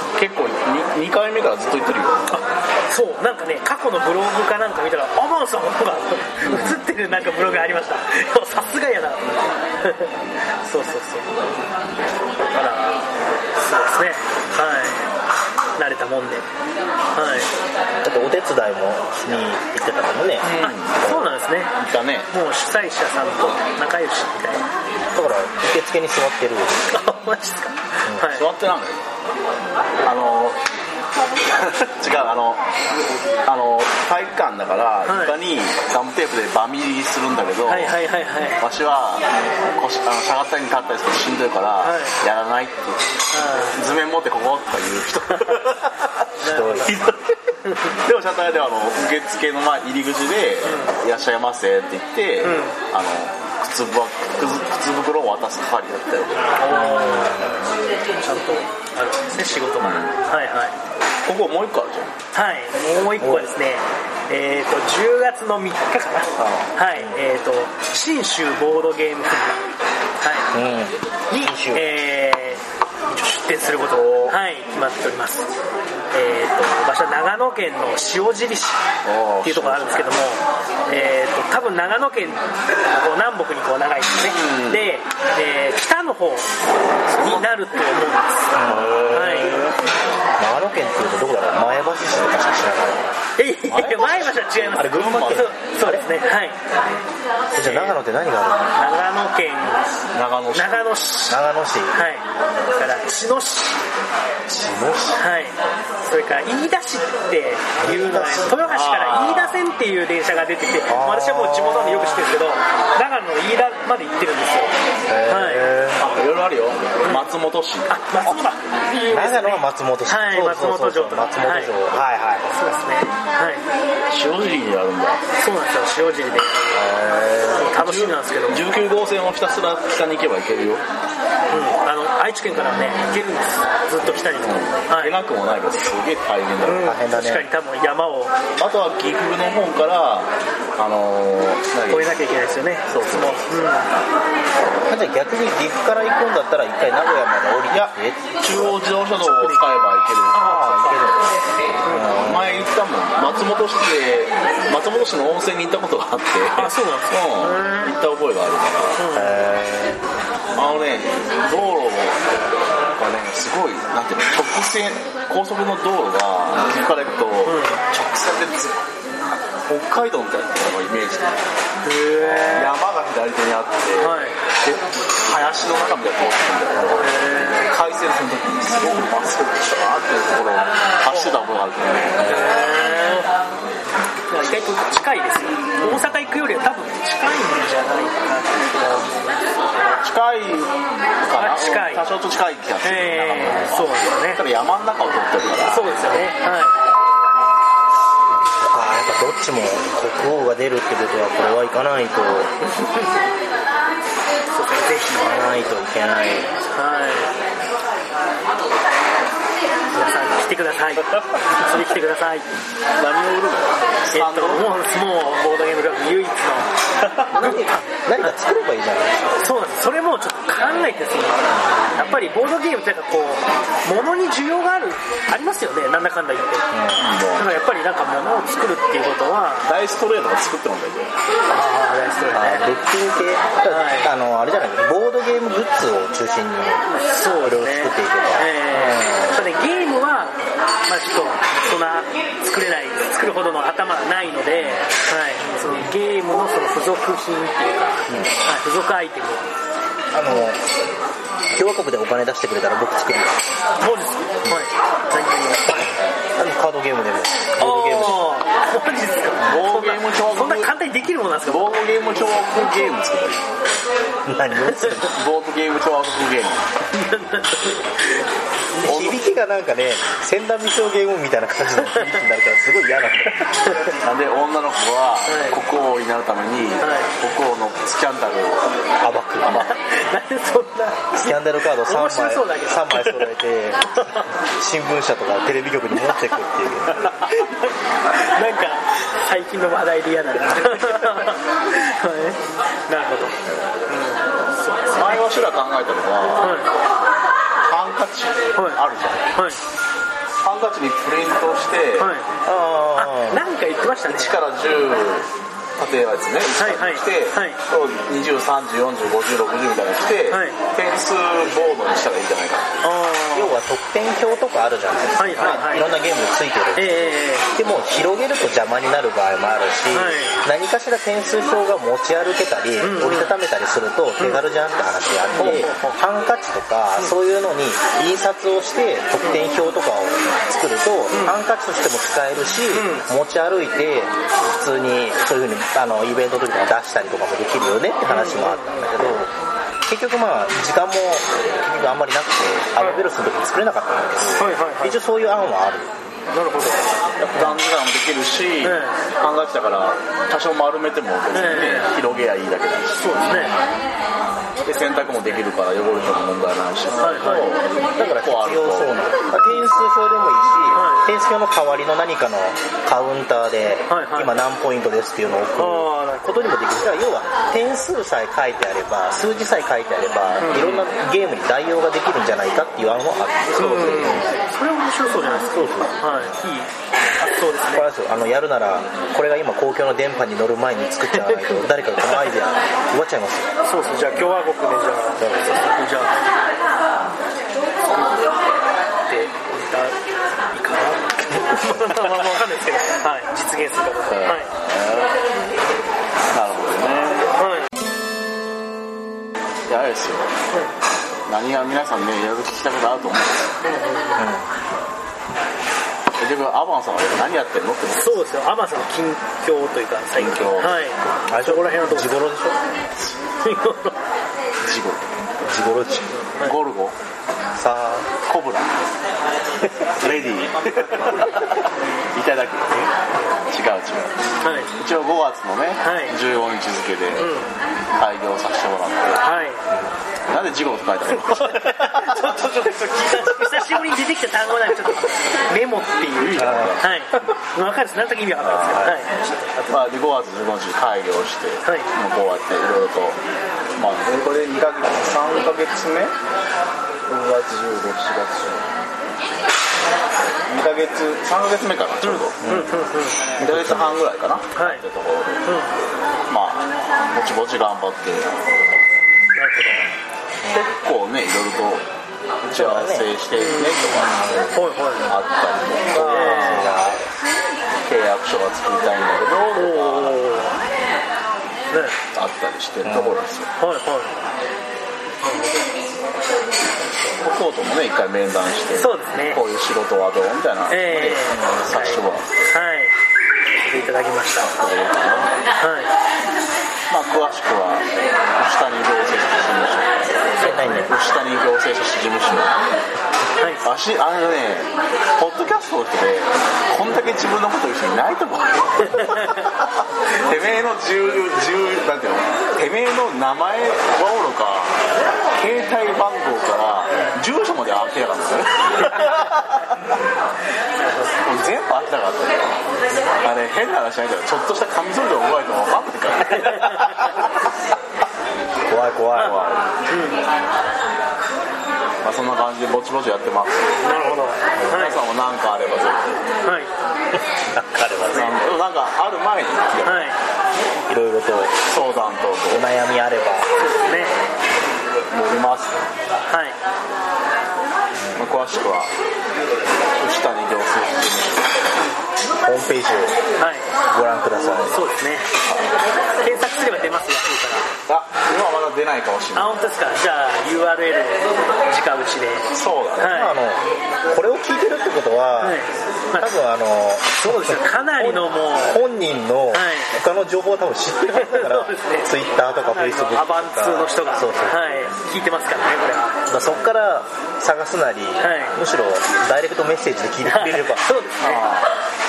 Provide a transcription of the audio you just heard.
結構 2, 回目からずっと言ってるよとそうなんかね過去のブログかなんか見たらアマンさんの方が映ってるなんかブログがありましたさすがやなそうそうそうだからそうですねはい慣れたもんではいだってお手伝いもに行ってたもんねあそうなんですねだねもう主催者さんと仲良しみたいなだから受付に座ってるあマジですか、はい座ってなんだよあの 違うあのあの体育館だからはい床にガムテープでバミリするんだけど、はいはいはいはいわしは腰あのしゃがったりに立ったりするとしんどいから、はいやらないってあ図面持ってここっていう人ひどい でも車体ではあの受付の前入り口で「いらっしゃいませ」って言って、んあの靴ば靴靴袋を渡す係だったよーちゃんとあるんですね仕事が、うんはいはいここもう一個あるじゃんはいもう一個はですねえー、と10月の3日かなはいえー、と信州ボードゲームフうェんに、信州はい、えー、一応出店することをはい決まっておりますえー、と場所は長野県の塩尻市っていうところがあるんですけども、えー、と多分長野県のこう南北にこう長いんですね、うんで、えー北の方になると思うんです、はい長野県っていうとどこだろう前橋市とかしか知らなえいや前橋は違いますあれ群馬県そう そうですねはいいじゃあ長野って何がある長野県長野市長野市の長野市はいだから茅野市茅野市はいそれから飯田市っていうの飯田は市豊橋から飯田線っていう電車が出ててあー私はもう地元なんでよく知ってるんですけど長野の飯田まで行ってるんですよはいへあいろいろあるよ松本市あ松本だいいーですね長野は松本市はいそうそうそうそう松本城とか松本はい城はいはいそうですねはい塩尻にあるんだそうなんですよ塩尻で楽しみなんですけど、うん、 19号線をひたすら北に行けば行けるよあの愛知県からね行けるんですずっと来たりとか、は行けいなくもないけどすげえ大変だよ、大変だね確かに多分山をあとは岐阜の方からあのー、越えなきゃいけないですよねそうそううんあじゃあ逆に岐阜から行くんだったら一回名古屋まで降りていや中央自動車道を使えば行けるあ前行ったもん松本市で松本市の温泉に行ったことがあってあそうなんですかうん、行った覚えがあるあ行けるへからあのね道路がねすごいなんていうの直線高速の道路が岐阜から行くと、直線でずっ北海道みたいなののイメージでへえ山が左手にあって、はいで林の中みたいなところってんだよ海鮮する時にすごくまっすぐシャーっていうところを走ってた覚えがあるからねへー意外と近いですよ大阪行くよりは多分近いんじゃないかな近いかなあ近い多少と近い気がするえー、そうですよねだから山の中を通ってるからそうですよねはああいやっぱどっちも国王が出るってことはこれは行かないと行そうですねぜひかないといけないはい皆さん来てください遊びに来てください何を売るのえっともうもうボードゲームが唯一の何か何か作ればいいじゃないですかそうなんですそれもちょっと考えてですねやっぱりボードゲームってなんかこう物に需要があるありますよねなんだかんだ言ってだからやっぱりなんか物を作るっていうことはダイストレードが作ってもらうんだあああ大事だーよね物品系はいあのあれじゃないボードゲームグッズを中心にそうそれでをす作ねっていけばええただねゲームはまあちょっとそんな作れない作るほどの頭がないので、はい、そのゲームのその付属品っていうか、はい、付属アイテムあの共和国でお金出してくれたら僕作るよそうですはいあ何々のカードゲームでもボードゲームでもあーマジですかボードゲーム上そんな簡単にできるものなんですけどかボードゲーム超悪ゲーム作ってる何をするボードゲーム超悪ゲーム響きがなんかね千段未勝ゲームみたいな感じの響きになるからすごい嫌なんだよなんで女の子ははい国王になるためにはい国王のスキャンダルを暴くなんでそんなスキャンダルカード3枚面白そうだけど三枚揃えて新聞社とかテレビ局に持ってくっていうなんか最近の話題で嫌だな、はい、なるほど、前わしら考えたのがはいハンカチはいあるじゃんはいハンカチにプリントしてはいあなんか言ってましたね1から10例えばですね1からはいはい10来てはい2030405060みたいなの来てはい点数ボードにしたらいいんじゃないかなああ要は得点表とかあるじゃないですか、はいはいはいろんなゲームについてるーえでも広げると邪魔になる場合もあるし、は何かしら点数表が持ち歩けたり、んうん折りたためたりすると手軽じゃんって話があって、ハンカチとかそういうのに印刷をして得点表とかを作ると、ハンカチとしても使えるし、持ち歩いて普通にそういうふうにあのイベントの時とか出したりとかもできるよねって話もあったんだけど。結局まあ時間も結局あんまりなくてアルベロスの時作れなかったんだけど、はいはいはい一応そういう案はあるえなるほど段時間もできるし、えハンカチだから多少丸めても別にね、え広げやいいだけだしそうですねで洗濯もできるから汚れても問題ないし、はいはだから必要そうな、まあ点数表でもいいし、は点数表の代わりの何かのカウンターで、はいはい今何ポイントですっていうのを送るああなることにもできるだから要は点数さえ書いてあれば数字さえ書いてあれば、うんいろんなゲームに代用ができるんじゃないかっていう案もあってほどうんそれ面白そうじゃないですそかうそうはいいい発想ですこれねですよあのやるならこれが今公共の電波に乗る前に作ってやらないと誰かがこのアイデア奪っちゃいますよそうそうじゃあ共和国でじゃあだから早速じゃあ作っていったらいいかなまあまあまあわかんないですけどはい実現するかどうかはいなるほどねはいいやあれですよ何が皆さんねやると聞きたことあると思うんですよ結局アバンさんは何やってるのって思ってそうですよ、アマさんの近況というか、最近、近況はい、あそこら辺はどう地頃でし近況事ょ地頃でしょ故ゴルゴさあコブラレディーいただく違う違うはい、一応5月のね、はい14日付でうん、開業させてもらって、はなんで事故って書いてあるのい、ちょっと、ちょっと、久しぶりに出てきた単語なんか、ちょっと、メモっていう、はい、分かるです、なんとか意味わかるんですまあ、で5月15日に開業して、はいもうこうやっていろいろと、まあ、これ2ヶ月3ヶ月目5月15日4月2ヶ月3ヶ月目かなちょうど、け2ヶど、はい、うん、うん、う月半ぐらいかな、ん、はっいて、ところでうん、まあぼちぼち頑張って結なる構ねいろいろと打ち合わせしてねとかほど、はい、はい、あったりとかが契約クションは作りたいんだけおど、おねあったりしてるところですよ。はいはコートもね、一回面談して、そうですねこういう仕事はどうみたいな、いええ最初は、はい来ていただきましたどうかな。はいまあ、詳しくは、下に行政書士事務所。何々下に行政書士事務所。はいあし、あのね、ポッドキャストの人で、こんだけ自分のこと言う人いないと思うよ。てめえの重、重、なんていうの、てめえの名前はおろか、携帯番号から、住所まで開けやがったね。もう全部開けたかったよ。あれ、変な話じゃないけど、ちょっとしたカミソリで覚えても分かってるから。怖い怖いまあそんな感じでぼちぼちやってます。なるほどは皆さんも何かあればぜいはい彼はひ。ねなんなんかある前にはいいろいろと相談とお悩みあればね乗ります。はいまあ詳しくは牛谷行政事務ホームページをはいご覧くださいそうですね検索すれば出ますよ安いか所。らあ、今はまだ出ないかもしれない。あ、本当ですか。じゃあ URL を直打ちで。そうだね。はいあのこれを聞いてるってことは、はい。ま多あ、分あのそうですよ。かなりのもう、本人の他の情報は多分知ってるはずだから、 そうですねツイッターとかかフなェイりスブックのアバンツーの人が、そうそう、はい、聞いてますからね、これは。まあ、そこから探すなり、いむしろダイレクトメッセージで聞いてくれればそうですね。